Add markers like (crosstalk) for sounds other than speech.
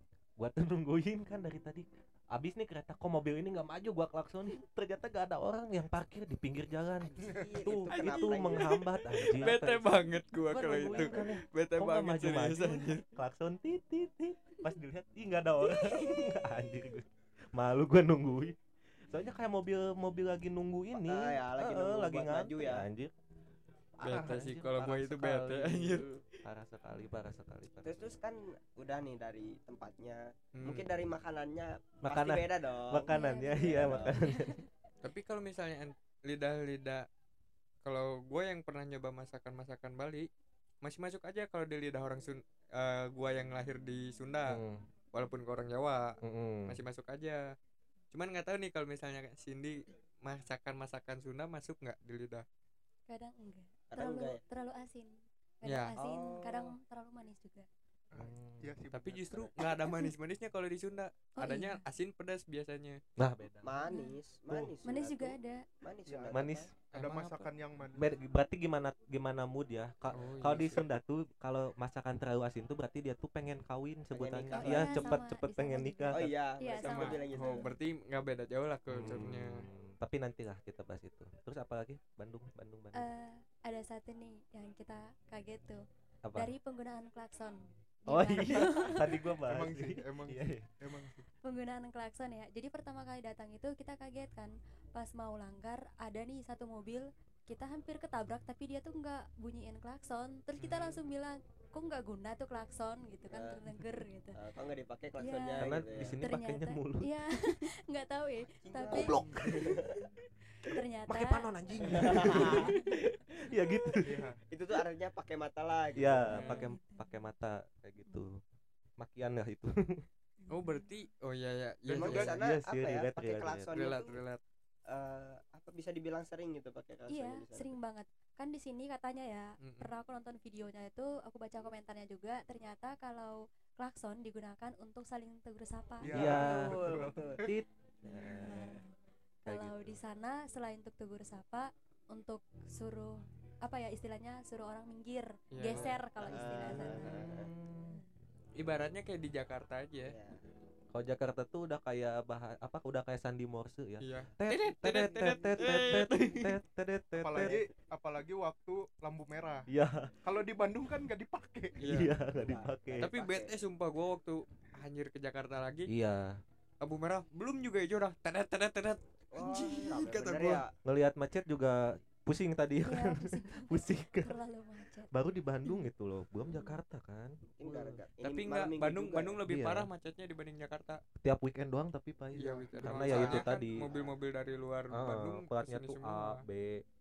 gua tuh nungguin kan dari tadi abis nih kereta kok mobil ini nggak maju gua klaksonin ternyata gak ada orang yang parkir di pinggir jalan Iya, tuh kenapa itu ini? menghambat anjing ya? Bete banget Gua gua kalau itu. nungguin kan ya, Bete kok nggak banget gitu maju serius maju anjir. (laughs) klakson tit tit tit pas dilihat ih nggak ada orang (laughs) anjir gua malu gua nungguin soalnya kayak mobil mobil lagi nunggu ini Ah, ya, lagi Heeh, nunggu lagi buat maju ngantri, ya. anjir Parah, Bete sih anjir, kalau gua parah itu bete sekali. anjir. parah sekali parah sekali parah terus sekali. terus kan udah nih dari tempatnya Hmm. mungkin dari makanannya makanan pasti beda dong makanannya Iya, iya beda. makanan Tapi kalau misalnya en- lidah-lidah kalau gua yang pernah nyoba masakan-masakan Bali masih masuk aja kalau di lidah orang Sun eh, gua yang lahir di Sunda (laughs) Hmm, walaupun ke orang Jawa hmm, hmm. masih masuk aja. Cuman nggak tahu nih kalau misalnya kayak Cindy masakan-masakan Sunda masuk nggak di lidah. Kadang enggak. Kadang Terlalu enggak ya? terlalu asin. Kadang Iya. Ya. asin, Oh. kadang terlalu manis juga. Iya sih, Tapi bener. justru nggak ada manis-manisnya kalau di Sunda. Oh, Adanya iya. asin pedas biasanya. nah beda manis manis manis Sunda juga tuh. ada. manis Iya, Sunda Oh. manis tuh. ada Emang apa? masakan yang manis Beda- berarti gimana gimana mood ya Ka- Oh, kalau iya di sih. Sunda tuh kalau masakan terlalu asin tuh berarti dia tuh pengen kawin sebutannya nikah. iya Iya, cepet sama. cepet Di sana pengen juga. nikah oh iya Iya, mereka sama. bilang gitu Oh, berarti nggak beda jauh Hmm. lah kulturnya. Hmm, tapi nantilah kita bahas itu terus apa lagi Bandung Bandung Bandung Eh, ada satu nih yang kita kaget tuh apa dari penggunaan klakson. Di oh Bandung. (laughs) iya tadi gua bahas emang sih nih. emang Iya, iya. emang sih penggunaan klakson ya. Jadi pertama kali datang itu kita kaget kan. Pas mau langgar ada nih satu mobil kita hampir ketabrak tapi dia tuh nggak bunyiin klakson. Terus kita Hmm. langsung bilang kok nggak guna tuh klakson gitu kan Eh. terdengar gitu. Eh, kok nggak dipakai klaksonnya karena gitu Ya. di ya. sini pakainya Ternyata mulu iya (laughs) nggak tahu ya. Cina. tapi- Goblok. Ternyata pakai panon (laughs) anjing ya gitu Iya. itu tuh artinya pakai mata lah gitu. ya Hmm. pakai pakai mata kayak gitu makian lah itu (laughs) Oh, berarti oh iya ya iya. Memang iya, di iya, sana iya sih, apa ya relate, pakai relate, klakson Relate, itu relate. eh, apa bisa dibilang sering gitu pakai klakson Iya, di sana? sering banget. Kan di sini katanya ya, Mm-mm. pernah aku nonton videonya itu, aku baca komentarnya juga, ternyata kalau klakson digunakan untuk saling tegur sapa. Iya. Iya. Betul, betul. tit Nah, kayak kalau gitu. di sana selain untuk tegur sapa, untuk suruh apa ya istilahnya suruh orang minggir, Iya. geser kalau Ah. istilah sana. Iya Eh, Ibaratnya kayak di Jakarta aja. Iya. kalau Jakarta tuh udah kayak bahas apa udah kayak sandi morse ya Iya. Tet, tet, tet, tet, tet, tet, tet, tet, tet, apalagi tet. apalagi waktu lampu merah Iya, kalau di Bandung kan nggak dipakai Iya. iya nggak dipakai Tapi Pakai. bete sumpah gua waktu anjir ke Jakarta lagi, iya abu merah belum juga hijau dah. Tenet tenet tenet. Wah, Anjing, rame kata Oh, bener gua. ya. ngelihat macet juga pusing tadi ya kan ya (laughs) pusing pusing banget, terlalu macet (laughs) baru di Bandung gitu loh belum Jakarta kan Ini gara-gara- ini tapi malam enggak minggu Bandung juga Bandung ya. lebih Iya. parah macetnya dibanding Jakarta tiap weekend doang tapi pak iya weekend karena doang. ya itu Soalnya kan tadi. mobil-mobil dari luar Ah, Bandung platnya kesini tuh ah. semua. A B